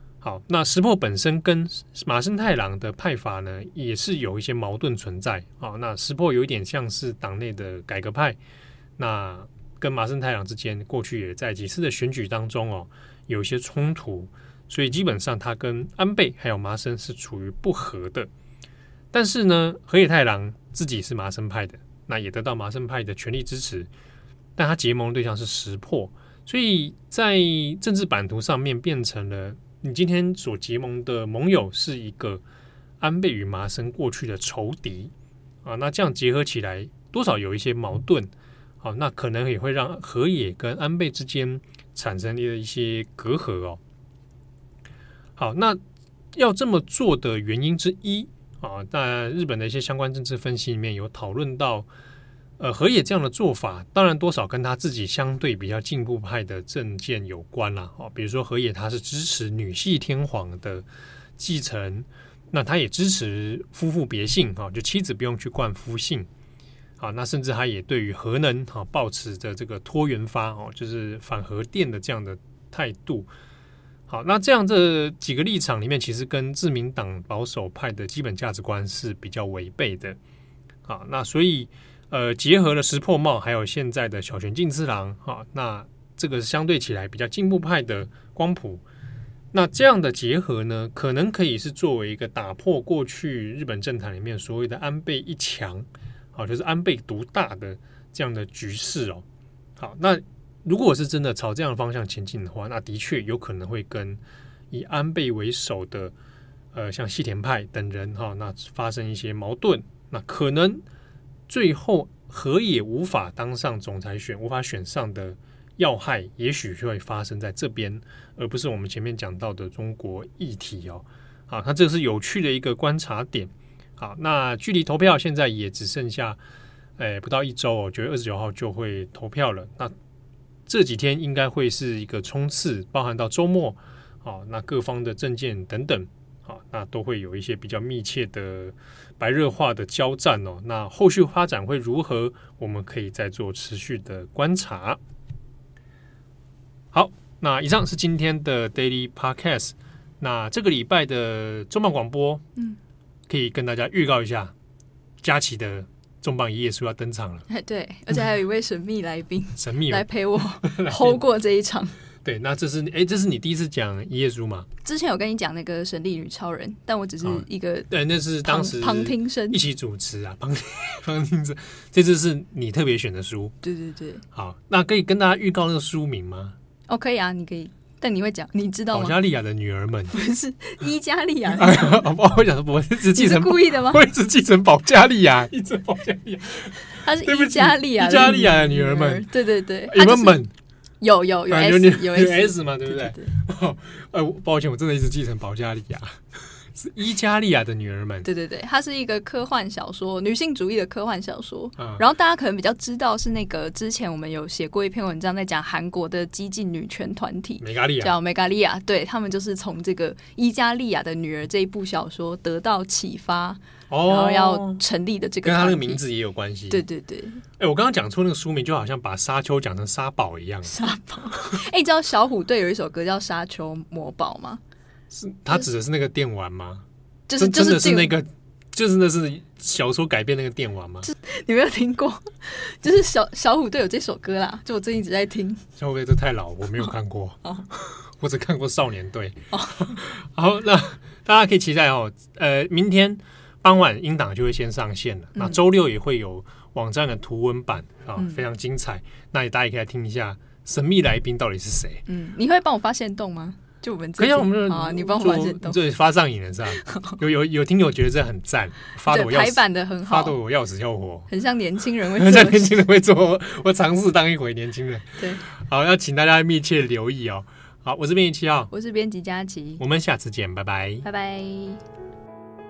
好，那石破本身跟马生太郎的派阀呢，也是有一些矛盾存在。好，那石破有一点像是党内的改革派，那跟麻生太郎之间过去也在几次的选举当中哦，有一些冲突，所以基本上他跟安倍还有麻生是处于不和的。但是呢，河野太郎自己是麻生派的，那也得到麻生派的全力支持，但他结盟的对象是石破，所以在政治版图上面变成了。你今天所结盟的盟友是一个安倍与麻生过去的仇敌啊，那这样结合起来多少有一些矛盾，好，那可能也会让河野跟安倍之间产生的一些隔阂哦。好，那要这么做的原因之一啊，在日本的一些相关政治分析里面有讨论到，呃，河野这样的做法，当然多少跟他自己相对比较进步派的政见有关啦。哦，比如说河野他是支持女系天皇的继承，那他也支持夫妇别姓，哈，就妻子不用去冠夫姓。啊，那甚至他也对于核能，哈，抱持着这个脱原发，哦，就是反核电的这样的态度。好，那这样这几个立场里面，其实跟自民党保守派的基本价值观是比较违背的。啊，那所以。呃，结合了石破茂，还有现在的小泉进次郎，哈，那这个相对起来比较进步派的光谱，那这样的结合呢，可能可以是作为一个打破过去日本政坛里面所谓的安倍一强，好，就是安倍独大的这样的局势哦。好，那如果是真的朝这样的方向前进的话，那的确有可能会跟以安倍为首的，呃，像细田派等人哈，那发生一些矛盾，那可能。最后，河野无法当上总裁选，无法选上的要害，也许就会发生在这边，而不是我们前面讲到的中国议题哦。好，那这是有趣的一个观察点。好，那距离投票现在也只剩下，哎，不到一周哦，九月二十九号就会投票了。那这几天应该会是一个冲刺，包含到周末，好，那各方的证件等等。好那都会有一些比较密切的白热化的交战哦。那后续发展会如何？我们可以再做持续的观察。好，那以上是今天的 Daily Podcast。那这个礼拜的重磅广播，嗯，可以跟大家预告一下，佳琪的重磅一页书要登场了。对，而且还有一位神秘来宾，神秘来陪我 hold 过这一场。对，那这是哎，这是你第一次讲一页书吗？之前有跟你讲那个神力女超人，但我只是一个、哦、对，那是当时旁听生一起主持啊，旁旁听生。这次是你特别选的书，对对对。好，那可以跟大家预告那个书名吗？哦，可以啊，你可以，但你会讲，你知道吗？保加利亚的女儿们不是伊加利亚。我想说，我是继承故意的吗？我一直继承保加利亚，一直保加利亚。她是伊加利亚，伊加利亚的女儿们，对对对，你们们。有有有 S 有 S, 有 S 嘛，对不对？哦，呃，抱歉，我真的一直继承保加利亚，是伊加利亚的女儿们。对对对，它是一个科幻小说，女性主义的科幻小说。嗯、然后大家可能比较知道是那个之前我们有写过一篇文章，在讲韩国的激进女权团体，梅加利亚叫梅嘎利亚，对他们就是从这个伊加利亚的女儿这一部小说得到启发。然后要成立的这个，跟他那个名字也有关系。对对对，哎，我刚刚讲出那个书名，就好像把沙丘讲成沙堡一样。沙堡，哎，你知道小虎队有一首歌叫《沙丘魔堡》吗？是，他指的是那个电玩吗？就是，真的是那个，就是那是小说改编那个电玩吗？你没有听过？就是小小虎队有这首歌啦，就我最近一直在听。小虎队这太老，我没有看过。哦，我只看过少年队。哦，好，那大家可以期待哦。呃，明天。傍晚英档就会先上线了，那周六也会有网站的图文版啊，非常精彩。那大家也可以来听一下神秘来宾到底是谁。嗯，你会帮我发现洞吗？就我们可以，我们啊，你帮我发限动，对，发上瘾了是吧？有有有听友觉得这很赞，发的我要排版的很好，发的我要死要活，很像年轻人会，很像年轻人会做。我尝试当一回年轻人。对，好，要请大家密切留意哦。好，我是编辑七号，我是编辑佳琪，我们下次见，拜拜，拜拜。